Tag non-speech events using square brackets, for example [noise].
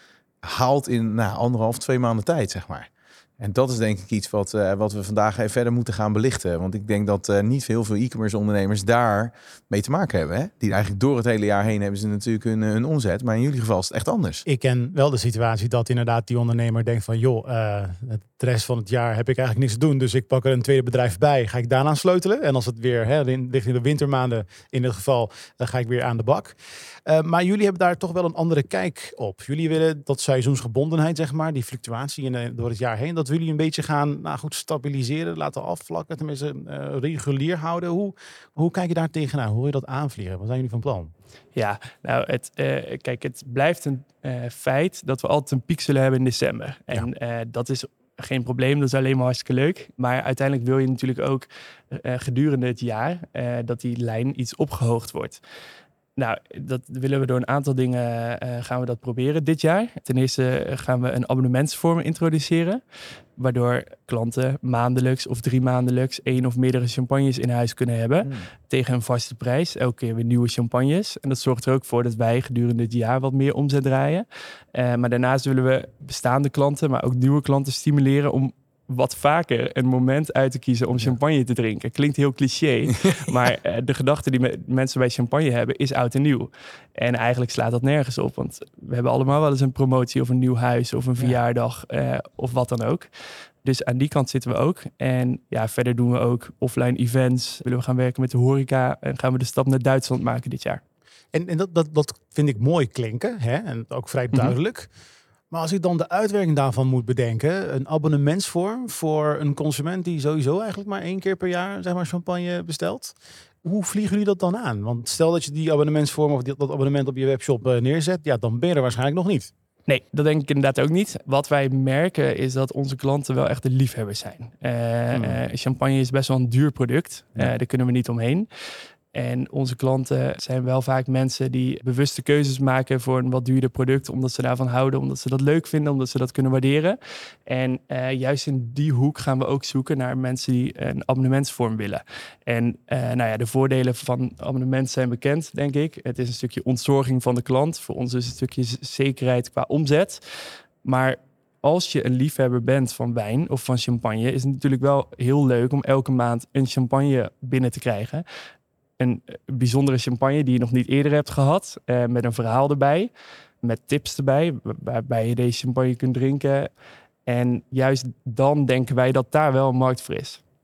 haalt in nou, anderhalf, twee maanden tijd, zeg maar. En dat is denk ik iets wat, uh, wat we vandaag even verder moeten gaan belichten. Want ik denk dat uh, niet heel veel e-commerce ondernemers daar mee te maken hebben. Hè? Die eigenlijk door het hele jaar heen hebben ze natuurlijk hun, hun omzet. Maar in jullie geval is het echt anders. Ik ken wel de situatie dat inderdaad die ondernemer denkt van... joh, uh, de rest van het jaar heb ik eigenlijk niks te doen. Dus ik pak er een tweede bedrijf bij. Ga ik daaraan sleutelen? En als het weer hè, richting de wintermaanden in dit geval... dan ga ik weer aan de bak. maar jullie hebben daar toch wel een andere kijk op. Jullie willen dat seizoensgebondenheid, zeg maar... die fluctuatie in, door het jaar heen... dat willen jullie een beetje gaan nou goed, stabiliseren, laten afvlakken, tenminste uh, regulier houden. Hoe, hoe kijk je daar tegenaan? Hoe wil je dat aanvliegen? Wat zijn jullie van plan? Ja, nou, het, uh, kijk, het blijft een uh, feit dat we altijd een piek zullen hebben in december. En ja. dat is geen probleem, dat is alleen maar hartstikke leuk. Maar uiteindelijk wil je natuurlijk ook gedurende het jaar dat die lijn iets opgehoogd wordt. Nou, dat willen we door een aantal dingen uh, gaan we dat proberen dit jaar. Ten eerste gaan we een abonnementsvorm introduceren. Waardoor klanten maandelijks of drie maandelijks één of meerdere champagnes in huis kunnen hebben. Mm. Tegen een vaste prijs. Elke keer weer nieuwe champagnes. En dat zorgt er ook voor dat wij gedurende het jaar wat meer omzet draaien. Uh, maar daarnaast willen we bestaande klanten, maar ook nieuwe klanten stimuleren om wat vaker een moment uit te kiezen om champagne te drinken. Klinkt heel cliché, [laughs] maar uh, de gedachte die me mensen bij champagne hebben is oud en nieuw. En eigenlijk slaat dat nergens op, want we hebben allemaal wel eens een promotie of een nieuw huis of een verjaardag uh, of wat dan ook. Dus aan die kant zitten we ook. En ja, verder doen we ook offline events. Willen we gaan werken met de horeca en gaan we de stap naar Duitsland maken dit jaar. En, en dat, dat, dat vind ik mooi klinken hè? en ook vrij duidelijk. Mm -hmm. Maar als ik dan de uitwerking daarvan moet bedenken, een abonnementsvorm voor een consument die sowieso eigenlijk maar één keer per jaar zeg maar, champagne bestelt. Hoe vliegen jullie dat dan aan? Want stel dat je die abonnementsvorm of dat abonnement op je webshop uh, neerzet, ja, dan ben je er waarschijnlijk nog niet. Nee, dat denk ik inderdaad ook niet. Wat wij merken is dat onze klanten wel echt de liefhebbers zijn. Uh, hmm. uh, champagne is best wel een duur product. Ja. daar kunnen we niet omheen. En onze klanten zijn wel vaak mensen die bewuste keuzes maken voor een wat duurder product, omdat ze daarvan houden, omdat ze dat leuk vinden, omdat ze dat kunnen waarderen. En uh, juist in die hoek gaan we ook zoeken naar mensen die een abonnementsvorm willen. En uh, nou ja, de voordelen van abonnement zijn bekend, denk ik. Het is een stukje ontzorging van de klant. Voor ons is het een stukje zekerheid qua omzet. Maar als je een liefhebber bent van wijn of van champagne, is het natuurlijk wel heel leuk om elke maand een champagne binnen te krijgen een eh, bijzondere champagne die je nog niet eerder hebt gehad. Uh, met een verhaal erbij. Met tips erbij, waarbij je deze champagne kunt drinken. En juist dan denken wij dat daar wel een markt voor is.